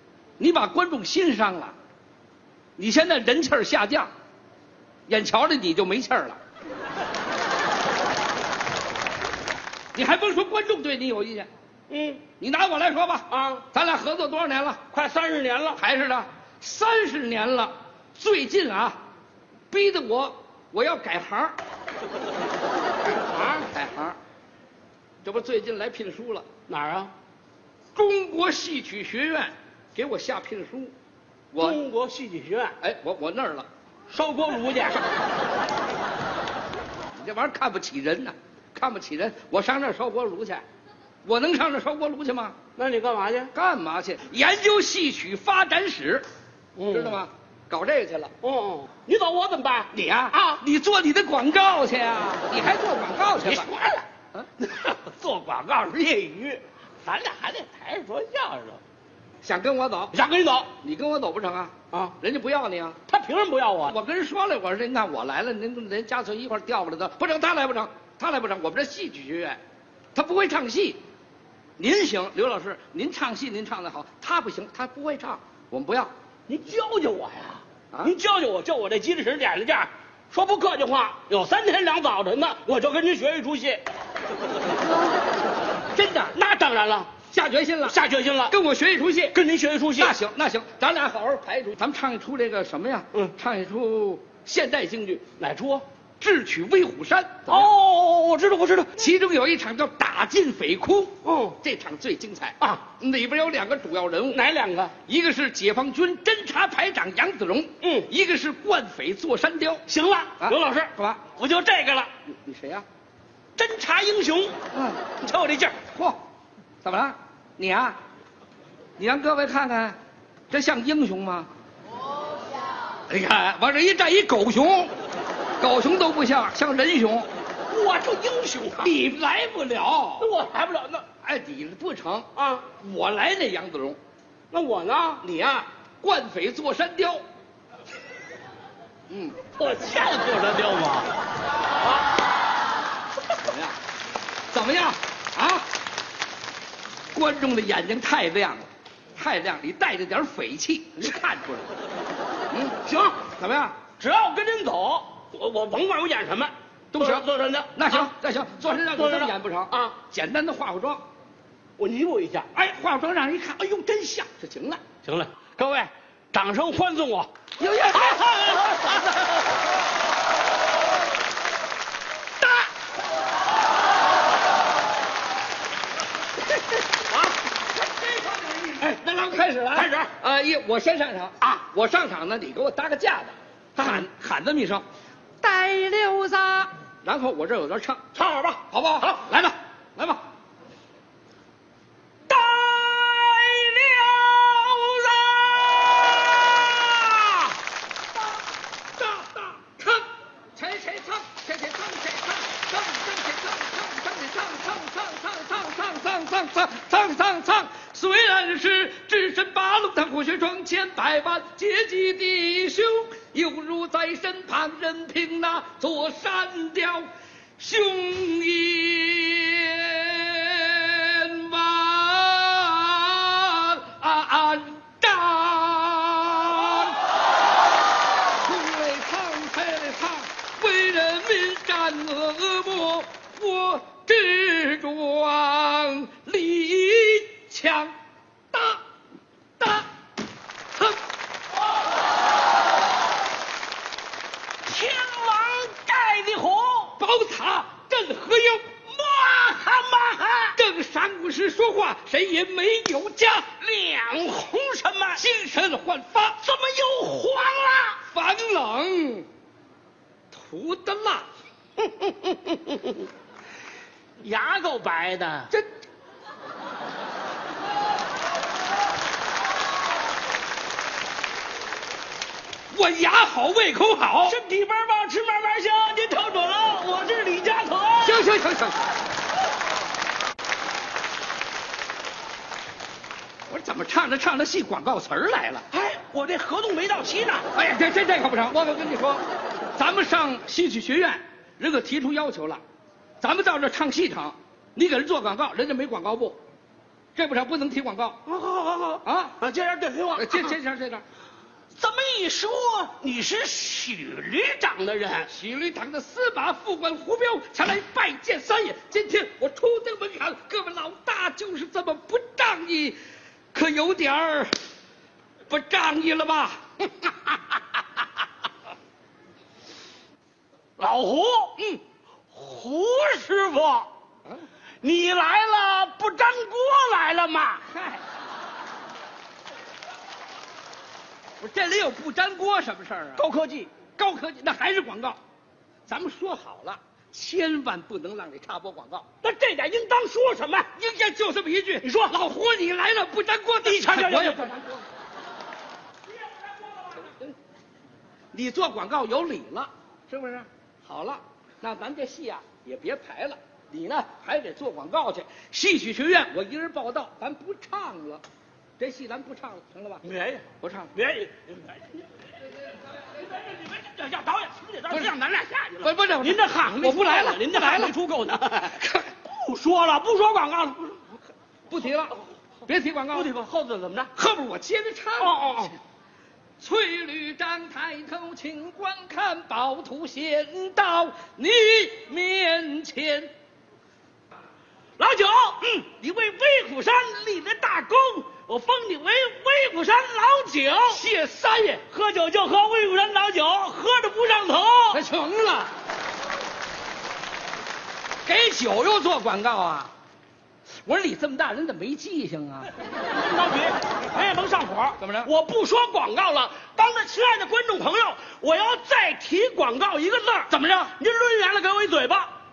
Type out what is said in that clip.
你把观众心伤了，你现在人气儿下降，眼瞧着你就没气儿了。 你还甭说观众对你有意见，嗯，你拿我来说吧，啊咱俩合作多少年了？快三十年了，还是的，三十年了，最近啊，逼得我我要改行 儿，啊，改行儿，这不最近来聘书了，哪儿啊？中国戏曲学院给我下聘书，我中国戏剧学院哎我我那儿了，烧锅炉去。 你这玩意儿看不起人呐、看不起人，我上那儿烧锅炉去，我能上那儿烧锅炉去吗？那你干嘛去？干嘛去？研究戏曲发展史，嗯知道吗？搞这个去了。哦，你找我怎么办？你呀、啊你做你的广告去啊，你还做广告去你吧说？了，啊 做广告是业余，咱俩还得台上说相声。 想跟我走，想跟你走你跟我走不成啊？啊？人家不要你啊！他凭什么不要我？我跟人说了，我说您看我来了，您您干脆一块儿调过来的，不成，他来不成，他来不成。我们这戏曲学院，他不会唱戏，您行，刘老师，您唱戏您唱得好，他不行，他不会唱，我们不要。您教教我呀！啊您教教我，就我这鸡翅点了价，说不客气话，有三天两早晨的，我就跟您学一出 戏。真的，那当然了，下决心了，下决心了，跟跟我学一出戏。跟您学一出戏。那行，那行，咱俩好好排一出，咱们唱一出这个什么呀？嗯唱一出现代京剧哪出啊？ 《智取威虎山》。哦，哦我知道，我知道。其中有一场叫打进匪窟，哦，这场最精彩啊！里边有两个主要人物，哪两个？一个是解放军侦察排长杨子荣，嗯一个是惯匪座山雕。行了，啊刘老师，干嘛？我就这个了，你你谁呀、侦察英雄。嗯，你瞧我这劲儿，嚯，怎么了？你啊，你让各位看看，这像英雄吗？不像。你看，往这一站一狗熊，狗熊都不像，像人熊。我就英雄啊！你来不了，那我来不了，那哎，你不成，啊，我来那杨子荣。那我呢？你呀、惯匪坐山雕。嗯，我欠坐山雕吗？啊，怎么样？怎么样？啊？观众的眼睛太亮了，太亮，你带着点匪气，人家看 出来了。嗯，行，怎么样？只要我跟您走，我我甭管我演什么，都行坐山雕。那行啊，那行，坐山雕坐你山真雕演不成啊！简单的化化妆，我弥补一下。哎，化化妆让人一看，哎呦，真像就行了。行了，各位，掌声欢送我。有有， 哒！啊！哎，那咱们开始了啊，开始啊！一，我先上场啊我上场呢，你给我搭个架子，喊喊这么一声，带溜子，然后我这有段唱，唱好吧，好不好？好，来吧，来吧。带溜子。大大唱，谁谁唱，谁谁唱，谁唱，唱唱谁唱，唱唱谁唱，唱唱谁唱，唱唱唱唱唱唱唱唱唱。虽然是置身八路，但虎穴床前百万阶级弟兄，犹如在身旁，任凭那座山雕雄鹰万丈。出来唱，开来唱，为人民战恶魔，我志壮力强大，大，哼， 天王盖地虎，宝塔镇河妖，哇哈嘛哈，正山谷时说话，谁也没有家，脸红什么？精神焕发，怎么又黄了？防冷，涂的蜡，牙够白的，真。我牙好，胃口好。身体倍儿棒，吃嘛嘛香。您瞅准了，我是李嘉诚。行行行行。我说怎么唱着唱着戏广告词儿来了？哎，我这合同没到期呢。哎呀，这这这可不成！我可跟你说，咱们上戏曲学院，人可提出要求了，咱们到这儿唱戏场，你给人做广告，人家没广告部，这不上不能提广告好好好好啊！啊，接着对黑话呃，这这这这这，这么一说，你是许旅长的人，喜律堂的司马副官胡彪前来拜见三爷。今天我出登门槛，各位老大就是这么不仗义，可有点儿不仗义了吧？ 老胡，嗯，胡师傅，你来了不粘锅来了吗？嗨，我这里有不粘锅什么事儿啊？高科技，高科技，那还是广告。咱们说好了，千万不能让你插播广告。那这点应当说什么？应该就这么一句。你说老胡，你来了不粘锅，你瞧瞧瞧我也不粘锅。你做广告有理了，是不是？好了，那咱这戏啊也别排了，你呢还得做广告去。戏曲学院我一人报道，咱不唱了，这戏咱不唱了，成了吧？别呀，不唱了。别呀，让导演听见，导演让咱俩下去了。不是不是您这喊没我不来了您这不来喊了没出够呢。不说了，不说广告了，不说不提了，别提广告不了。提吧，后头怎么着？后边我接着唱。哦哦哦。翠绿帐抬头，请观看，宝图显到你面前。老九，嗯，你为威虎山立了大功，我封你为威虎山老九。谢三爷，喝酒就喝威虎山老酒，喝的不上头。那成哎了。给酒又做广告啊？我说你这么大人怎么没记性啊？别着急，咱也甭上火。怎么着我不说广告了，当着亲爱的观众朋友，我要再提广告一个字儿。怎么着？您抡圆了给我一嘴巴。